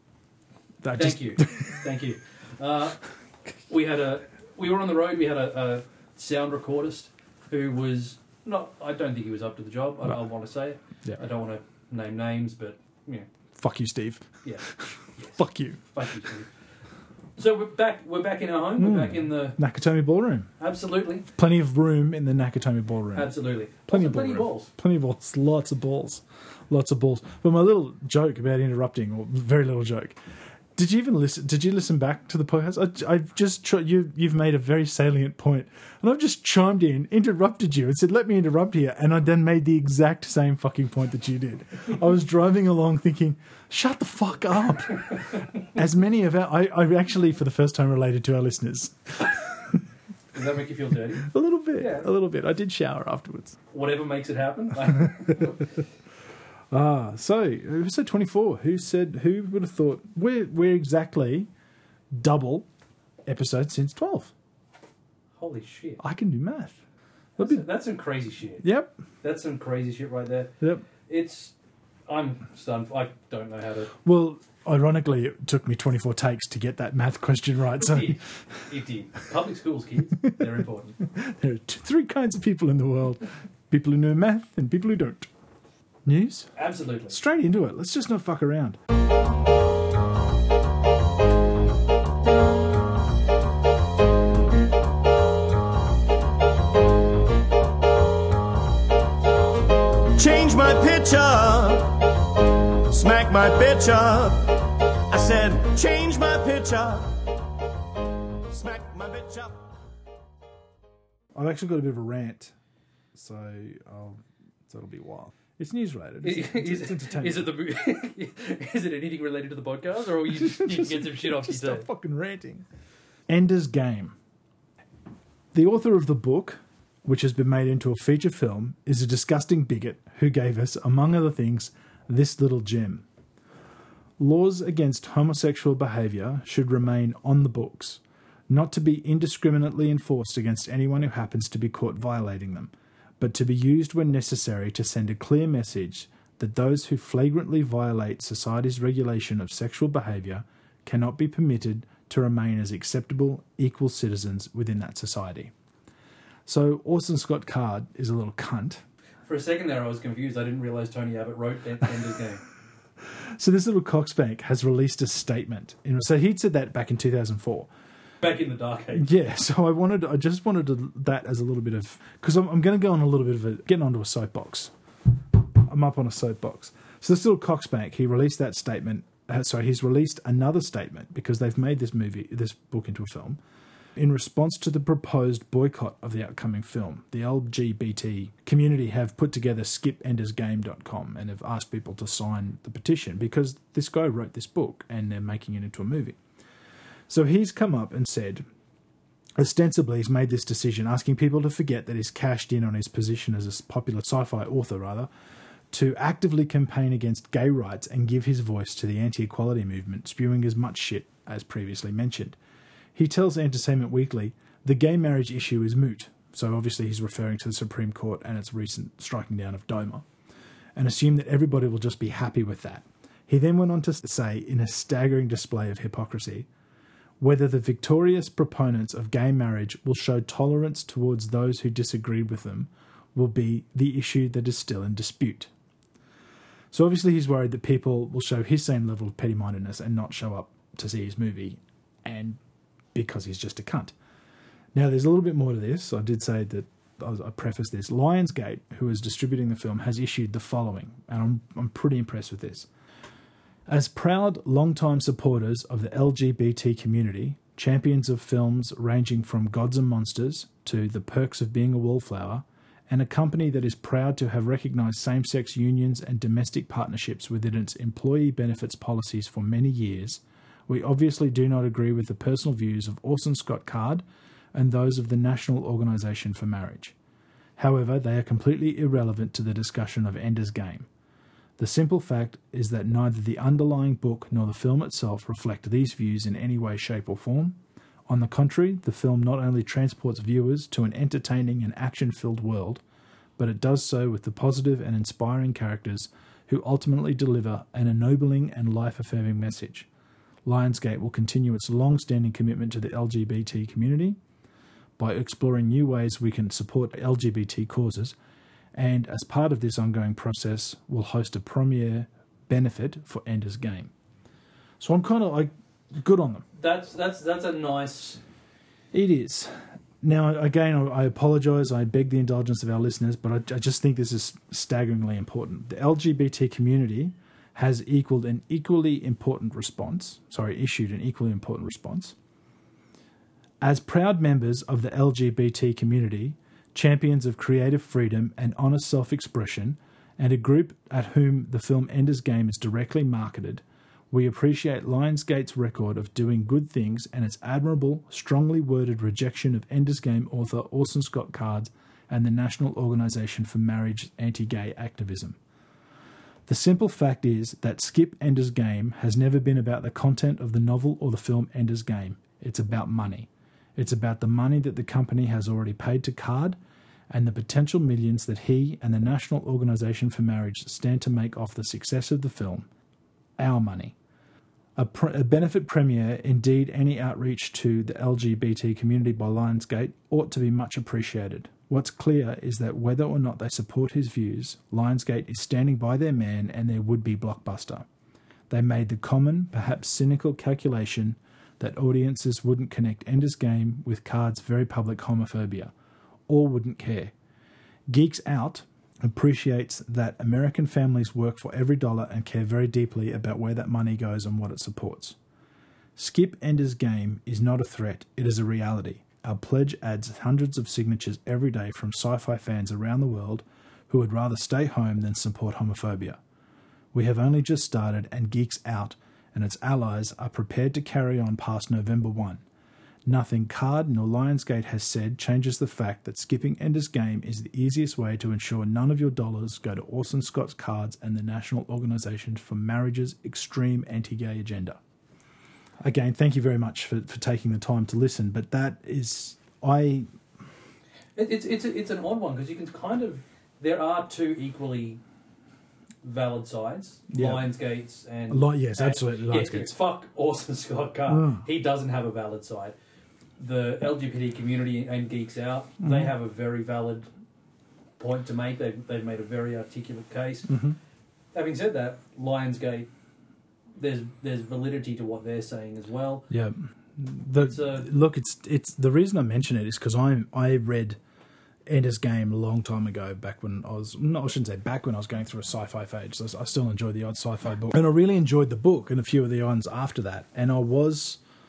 That Thank just- you, thank you. Uh, we had a we were on the road. We had a, a sound recordist who was not. I don't think he was up to the job. I, No. I want to say. Yeah. I don't want to name names, but you know, Fuck you, Steve. yeah. Fuck you. Fuck you, Steve. So we're back. We're back in our home. Hmm. We're back in the Nakatomi Ballroom. absolutely, Plenty of room in the Nakatomi Ballroom. absolutely. Plenty of plenty ballroom. balls. Plenty of balls. Lots of balls. Lots of balls. But my little joke about interrupting, or very little joke. Did you even listen? Did you listen back to the podcast? I, I've just you. You've made a very salient point, and I've just chimed in, interrupted you, and said, "Let me interrupt here." And I then made the exact same fucking point that you did. I was driving along, thinking, "Shut the fuck up." As many of our, I, I actually, for the first time, related to our listeners Does that make you feel dirty? a little bit. Yeah. A little bit. I did shower afterwards. Whatever makes it happen. Ah, so episode twenty four. Who said? Who would have thought? We're we're exactly double episodes since twelve. Holy shit! I can do math. That's, be- that's some crazy shit. Yep, That's some crazy shit right there. yep. It's. I'm stunned. I don't know how to. Well, ironically, it took me twenty four takes to get that math question right. So It, it did. Public schools, kids, they're important. there are two, three kinds of people in the world: people who know math and people who don't. News. Absolutely. Straight into it. Let's just not fuck around. Change my pitch up. Smack my bitch up. I said, change my pitch up. Smack my bitch up. I've actually got a bit of a rant, so I'll, so it'll be a while. It's news related. It's, it's, Is, it's entertainment. is it the is it anything related to the podcast, or are you just, you get some shit off your Just stop fucking ranting. Ender's Game. The author of the book, which has been made into a feature film, is a disgusting bigot who gave us, among other things, this little gem. Laws against homosexual behaviour should remain on the books, not to be indiscriminately enforced against anyone who happens to be caught violating them, but to be used when necessary to send a clear message that those who flagrantly violate society's regulation of sexual behaviour cannot be permitted to remain as acceptable, equal citizens within that society. So Orson Scott Card is a little cunt. For a second there, I was confused. I didn't realize Tony Abbott wrote En- Ender's Game. So this little coxbank has released a statement. So he'd said that back in 2004. Back in the dark age. Yeah, so I wanted, I just wanted to, that as a little bit of, because I'm, I'm going to go on a little bit of a, getting onto a soapbox. I'm up on a soapbox. So this little coxbank, he released that statement. Uh, sorry, he's released another statement because they've made this movie, this book into a film. In response to the proposed boycott of the upcoming film, the LGBT community have put together skipendersgame.com and have asked people to sign the petition because this guy wrote this book and they're making it into a movie. So he's come up and said, ostensibly, he's made this decision asking people to forget that he's cashed in on his position as a popular sci fi author, rather, to actively campaign against gay rights and give his voice to the anti equality movement, spewing as much shit as previously mentioned. He tells Entertainment Weekly the gay marriage issue is moot. So obviously, he's referring to the Supreme Court and its recent striking down of DOMA, and assume that everybody will just be happy with that. He then went on to say, in a staggering display of hypocrisy, whether the victorious proponents of gay marriage will show tolerance towards those who disagreed with them will be the issue that is still in dispute. So obviously he's worried that people will show his same level of petty mindedness and not show up to see his movie, and because he's just a cunt. Now there's a little bit more to this. I did say that I I preface this. Lionsgate, who is distributing the film, has issued the following, and I'm I'm pretty impressed with this. As proud long-time supporters of the LGBT community, champions of films ranging from Gods and Monsters to The Perks of Being a Wallflower, and a company that is proud to have recognized same sex unions and domestic partnerships within its employee benefits policies for many years, we obviously do not agree with the personal views of Orson Scott Card, and those of the National Organization for Marriage. However, they are completely irrelevant to the discussion of Ender's Game. The simple fact is that neither the underlying book nor the film itself reflect these views in any way, shape, or form. On the contrary, the film not only transports viewers to an entertaining and action filled world, but it does so with the positive and inspiring characters who ultimately deliver an ennobling and life affirming message. Lionsgate will continue its long standing commitment to the LGBT community by exploring new ways we can support LGBT causes, and as part of this ongoing process, we'll host a premiere benefit for Ender's Game. So I'm kind of like good on them. That's that's that's a nice. It is. Now, again, I apologise. I beg the indulgence of our listeners, but I, I just think this is staggeringly important. The LGBT community has equaled an equally important response. Sorry, issued an equally important response. As proud members of the LGBT community, champions of creative freedom and honest self expression, and a group at whom the film Ender's Game is directly marketed, we appreciate Lionsgate's record of doing good things and its admirable, strongly worded rejection of Ender's Game author Orson Scott Card and the National Organization for Marriage Anti Gay Activism. The simple fact is that Skip Ender's Game has never been about the content of the novel or the film Ender's Game. It's about money. It's about the money that the company has already paid to Card and the potential millions that he and the National Organization for Marriage stand to make off the success of the film. Our money. A, pr- a benefit premiere, indeed any outreach to the LGBT community by Lionsgate, ought to be much appreciated. What's clear is that whether or not they support his views, Lionsgate is standing by their man and their would be blockbuster. They made the common, perhaps cynical calculation that audiences wouldn't connect Ender's Game with Card's very public homophobia, or wouldn't care. Geeks Out appreciates that American families work for every dollar and care very deeply about where that money goes and what it supports. Skip Ender's Game is not a threat, it is a reality. Our pledge adds hundreds of signatures every day from sci fi fans around the world who would rather stay home than support homophobia. We have only just started, and Geeks Out and its allies are prepared to carry on past November 1. Nothing Card nor Lionsgate has said changes the fact that skipping Ender's Game is the easiest way to ensure none of your dollars go to Orson Scott's Cards and the National Organisation for Marriage's extreme anti gay agenda. Again, thank you very much for, for taking the time to listen, but that is. I. It's it's it's an odd one because you can kind of there are two equally valid sides, Yeah. Lionsgate's and Li- yes, and- absolutely, yeah, Lionsgate's. it's fuck Orson Scott Card. Mm. He doesn't have a valid side. The LGBT community and Geeks Out, they Mhm. have a very valid point to make. They've they've made a very articulate case. Mhm. Having said that, Lionsgate, there's there's validity to what they're saying as well. Yeah. The, It's a- look, it's it's the reason I mention it is because I I read Ender's Game a long time ago, back when I was no, I shouldn't say back when I was going through a sci-fi phase. I, I still enjoy the odd sci-fi book, and I really enjoyed the book and a few of the ones after that. And I was